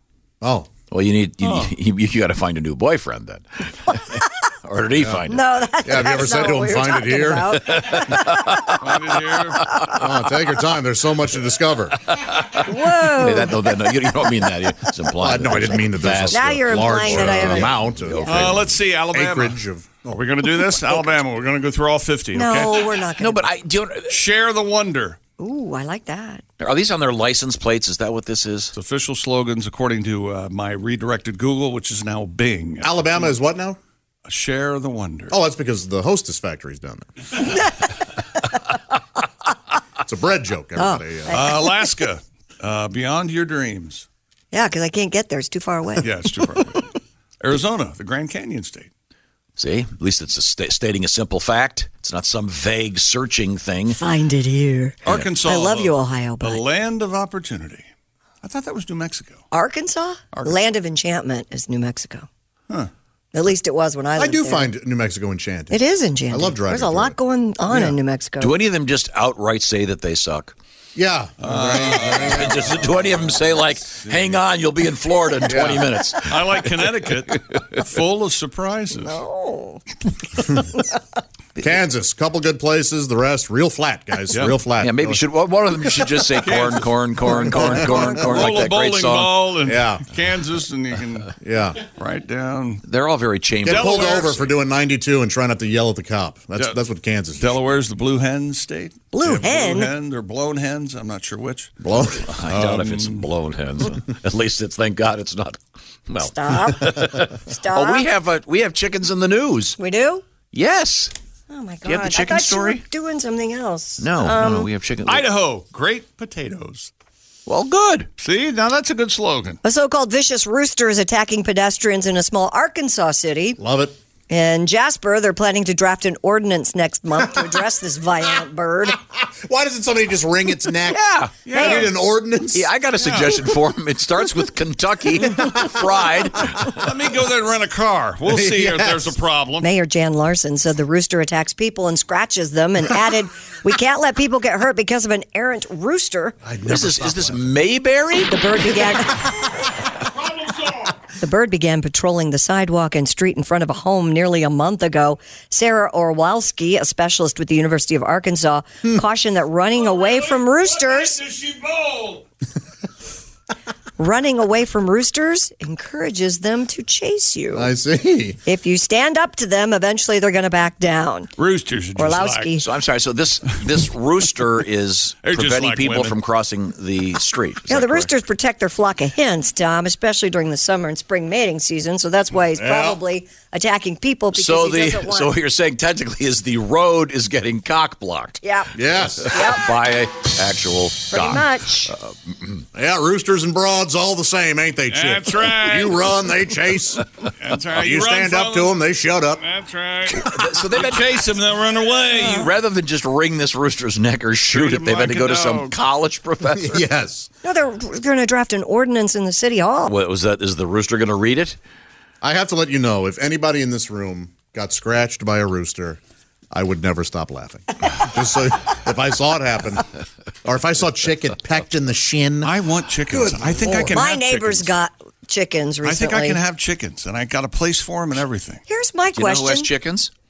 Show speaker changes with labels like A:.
A: Oh.
B: Well, you need you, you, you got to find a new boyfriend then, or did he find it?
C: No, that,
A: Yeah, have you ever
C: that's
A: said
C: not
A: to
C: what
A: him,
C: we were
A: "Find it
C: talking
A: here?"
C: about.
D: Find it here. Uh,
A: Oh, take your time. There's so much to discover.
C: Whoa.
B: Hey, that- no, that- no, you don't mean that. It's implied.
A: no, I didn't mean that there's
B: Vast.
A: a
C: Now you're
A: large
C: implying that I
A: uh,
C: haven't-
A: amount of
D: Uh, let's see, Alabama.
A: acreage of.
D: Are we going to do this? Alabama. We're going to go through all 50.
C: no,
D: Okay.
C: we're not going
B: No, but I do. You,
D: Share the wonder.
C: Ooh, I like that.
B: are these on their license plates? Is that what this is?
D: It's official slogans according to uh, my redirected Google, which is now Bing.
A: Alabama is what now?
D: Share the wonder.
A: Oh, that's because the hostess factory's down there. it's a bread joke,
C: Oh.
A: everybody. Uh,
D: Uh, Alaska. Uh, beyond your dreams.
C: Yeah, because I can't get there. It's too far away.
D: Yeah, it's too far. away. Arizona, the Grand Canyon state.
B: See, at least it's a sta- stating a simple fact. It's not some vague searching thing.
C: Find it here.
D: Arkansas.
C: I love
D: the-
C: you, Ohio,
D: The
C: but
D: land of opportunity. I thought that was New Mexico.
C: Arkansas? Land of enchantment is New Mexico. Huh. At least it was when I
A: I
C: lived
A: do
C: there.
A: find New Mexico enchanting.
C: It is enchanting.
A: I love driving
C: There's a
A: through
C: lot
A: it.
C: going on in New Mexico.
B: Do any of them just outright say that they suck?
A: Yeah.
B: Does- do any of them say like, "Hang on, you'll be in Florida in 20 minutes"?
D: I like Connecticut, full of surprises.
C: Oh,
A: Kansas, couple good places. The rest, real flat, guys.
D: Yeah.
A: Real flat.
B: Yeah, maybe you should one one of them should just say corn, corn, corn, corn, corn, corn, like
D: Roll a
B: that
D: bowling
B: great song.
D: ball in
A: Yeah.
D: Kansas, and you can
A: Yeah.
D: write down.
B: They're all very chamber.
A: Get pulled
D: Delaware.
A: over for doing 92 and try not to yell at the cop. That's
D: Yeah.
A: that's what Kansas. Is.
D: Delaware's the blue hen state.
C: Blue
D: They have
C: hen?
D: Blue hen. They're blown hens. I'm not sure which.
A: Blow.
B: I doubt if
A: Um.
B: it's blown hens. At least it's thank God it's not. Well,
C: Stop. Stop.
B: oh, we have a, we have chickens in the news.
C: We do?
B: Yes.
C: Oh, my God.
B: you have the chicken
C: I thought
B: story?
C: You were doing something else. Um,
B: No, no, no, we have chicken.
D: Idaho, great potatoes.
B: Well, good.
D: See, now that's a good slogan.
C: A so called vicious rooster is attacking pedestrians in a small Arkansas city.
A: Love it.
C: In Jasper, they're planning to draft an ordinance next month to address this violent bird.
A: Why doesn't somebody just wring its neck?
B: Yeah,
A: yeah. You need an ordinance.
B: Yeah, I got a suggestion for him. It starts with Kentucky fried.
D: Let me go there and rent a car. We'll see if
A: Yes.
D: there's a problem.
C: Mayor Jan Larson said the rooster attacks people and scratches them and added, We can't let people get hurt because of an errant rooster.
B: This is is this Mayberry?
C: The bird began. The bird began patrolling the sidewalk and street in front of a home nearly a month ago. Sarah Orwalski, a specialist with the University of Arkansas, cautioned that running away from roosters. running away from roosters encourages them to chase you.
A: I see.
C: if you stand up to them, eventually they're going to back down.
D: Roosters are just
C: Orlowski.
D: like,
B: So I'm sorry. So this this rooster is
D: They're just
B: preventing
D: like
B: people
D: women.
B: from crossing the street. Is
C: No,
B: that
C: the
B: correct?
C: roosters protect their flock of hens, Tom, especially during the summer and spring mating season. So that's why he's probably attacking people because
B: So
C: he
B: the
C: doesn't want.
B: so what you're saying technically is the road is getting cock blocked
C: yeah,
A: Yes.
B: by a actual cock.
C: pretty much.
A: Yeah, roosters and broads all the same, ain't they, Chip?
D: That's right.
A: You run, they chase.
D: That's right.
A: you
D: run
A: stand
D: from
A: up to them, they shut up.
D: That's right.
B: So they've had
D: Chase them, they'll run away.
B: rather than just wring this rooster's neck or shoot
D: Treat
B: it,
D: him
B: they've had
D: like
B: to go
D: a
B: to some
D: dog.
B: college professor.
A: Yes.
C: No, they're going to draft an ordinance in the city hall.
B: What was that? Is the rooster going to read it?
A: I have to let you know if anybody in this room got scratched by a rooster, I would never stop laughing. Just so if I saw it happen, or if I saw chick get pecked in the shin.
D: I want chickens. I think I can.
C: My
D: have
C: neighbors
D: chickens.
C: got chickens
D: I
C: recently.
D: think I can have chickens, and I got a place for them and everything.
C: Here's my
B: Do you know who has
C: question.
B: chickens?